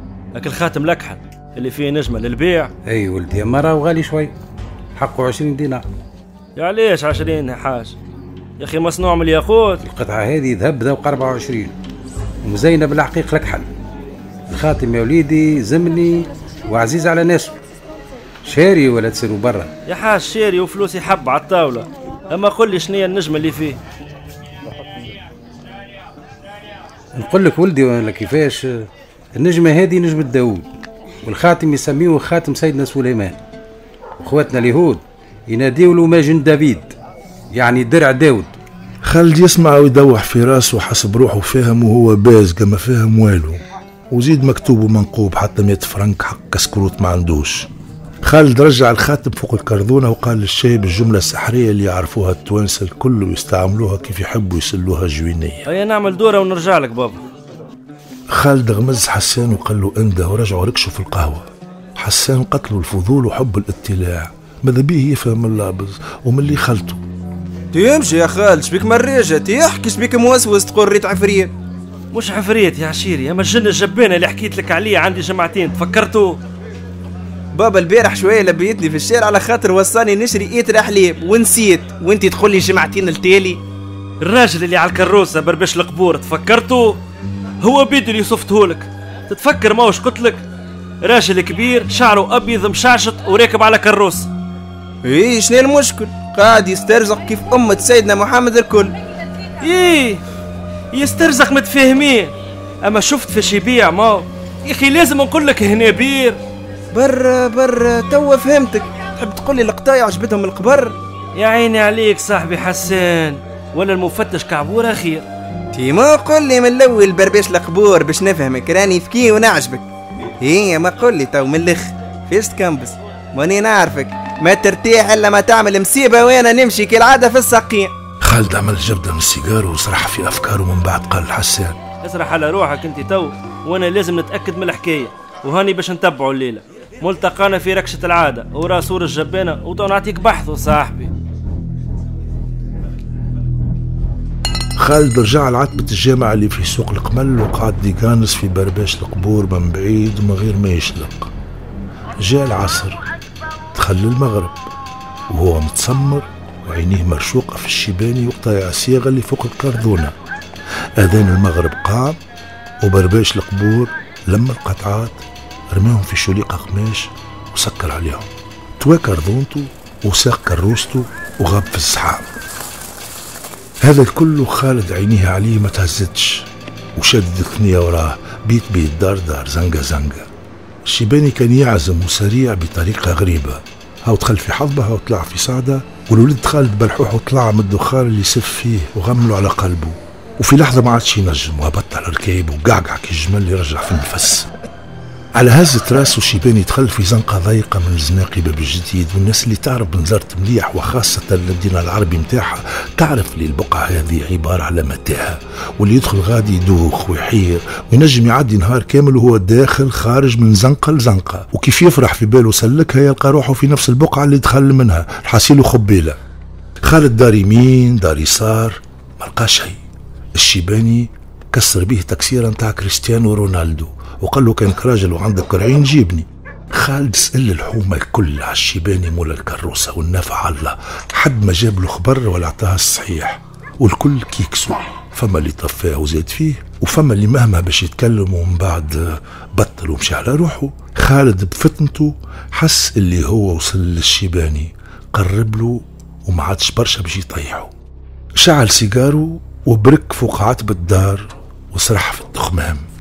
لكن الخاتم لكحل اللي فيه نجمة للبيع. أي ولدي يا مرة وغالي شوي. حقه عشرين دينار. يا ليش عشرين يا حاج؟ يا أخي مصنوع من الياقوت. القطعة هذه ذهب ذوق 24 ومزينة بالحقيق لك حل. الخاتم يا وليدي زمني وعزيز على ناسه. شاري ولا تسيروا برا. يا حاج شيري وفلوسي حب على الطاولة. أما قل لي شنيا النجمة اللي فيه؟ نقول لك ولدي ولا كيفاش؟ النجمة هذه نجمة داوود والخاتم يسميه خاتم سيدنا سليمان. واخواتنا اليهود يناديوا له ماجن دافيد يعني درع داود خالد يسمع ويدوح في راسه حسب روحه فاهم وهو باز ما فاهم والو. وزيد مكتوب ومنقوب حتى 100 فرنك حق كسكروت ما عندوش. خالد رجع الخاتم فوق الكرذونة وقال للشايب الجملة السحرية اللي يعرفوها التوانسة الكل ويستعملوها كيف يحبوا يسلوها جوينية. هيا نعمل دورة ونرجع لك بابا. خالد غمز حسان وقال له انده ورجعوا ركشوا في القهوة. حسان قتلوا الفضول وحب الاطلاع. ماذا بيه يفهم اللابز ومن اللي خلته تمشي يا خالد شبيك مريجة تحكي شبيك موسوس تقول ريت عفريت. مش عفريت يا عشيري أما الجن الجبانة اللي حكيت لك عليه عندي جمعتين تفكرتوا؟ بابا البارح شوية لبيتني في الشارع على خاطر وصاني نشري إيتر حليب ونسيت. وانتي تدخل لي جمعتين التالي الراجل اللي على الكروسة بربش القبور تفكرتوا هو بيدو اللي صفتهولك. تتفكر ماوش قلت لك؟ راجل كبير شعره أبيض مشعشط وراكب على كروسة. إيه شنو المشكل؟ قاعد يسترزق كيف أمة سيدنا محمد الكل. إيه يسترزق متفاهمين. أما شفت في يبيع ما يا أخي لازم نقول لك هنا بير. برا برا توا فهمتك. تحب تقول لي القطايع عجبتهم القبر؟ يا عيني عليك صاحبي حسان. ولا المفتش كعبورة خير تي ما قول لي من الأول برباش القبور باش نفهمك راني ذكي ونعجبك. هي ما قول لي تو من الاخ فيش تكنبس ماني نعرفك. ما ترتاح إلا ما تعمل مصيبة وأنا نمشي كالعادة في السقيم خالد عمل جبدة من السيجار وسرح في أفكاره من بعد قال لحسان اسرح على روحك أنت تو وأنا لازم نتأكد من الحكاية. وهاني باش نتبعوا الليلة. ملتقانا في ركشة العادة. ورا سور الجبانة وتو نعطيك بحث صاحبي. خالد رجع لعتبة الجامعة اللي في سوق القمل وقعد يقانص في برباش القبور من بعيد من غير ما يشلق. جاء العصر. دخل المغرب. وهو متسمر وعينيه مرشوقة في الشيباني وقطايع الصياغة اللي فوق الكرذونة أذان المغرب قام وبرباش القبور لما القطعات رماهم في شليقة قماش وسكر عليهم توا كرذونته وساق كروسته وغاب في الزحام هذا الكل خالد عينيه عليه ما تهزتش وشد الثنية وراه بيت بيت دار دار زنقة زنقة الشيباني كان يعزم وسريع بطريقة غريبة هاو دخل في حظبة هاو طلع في صعدة والولد خالد بلحوح وطلع من الدخان اللي سف فيه وغمله على قلبه وفي لحظة ما عادش ينجم وهبط على الركايب وقعقع كي الجمل اللي رجع في النفس على هزة راسه شيباني دخل في زنقة ضيقة من زناقي باب الجديد والناس اللي تعرف بنزرت مليح وخاصة المدينة العربي متاعها تعرف لي البقعة هذه عبارة على متاهة. واللي يدخل غادي يدوخ ويحير وينجم يعدي نهار كامل وهو داخل خارج من زنقة لزنقة. وكيف يفرح في باله سلكها يلقى روحه في نفس البقعة اللي دخل منها. الحصيل خبيلة. خالد دار يمين دار يسار ما لقاش شيء. الشيباني كسر به تكسيرة نتاع كريستيانو رونالدو وقال له كانك راجل وعندك كرعين جيبني. خالد سأل الحومة الكل على الشيباني مولا الكروسة والنفع الله. حد ما جاب له خبر ولا اعطاها الصحيح. والكل كيكسو. فما اللي طفاه وزاد فيه وفما اللي مهما باش يتكلم ومن بعد بطل ومشي على روحه. خالد بفتنته حس اللي هو وصل للشيباني. قرب له وما عادش برشا باش يطيحه. شعل سيجاره وبرك فوق عتبة الدار. وسرح في التخمام.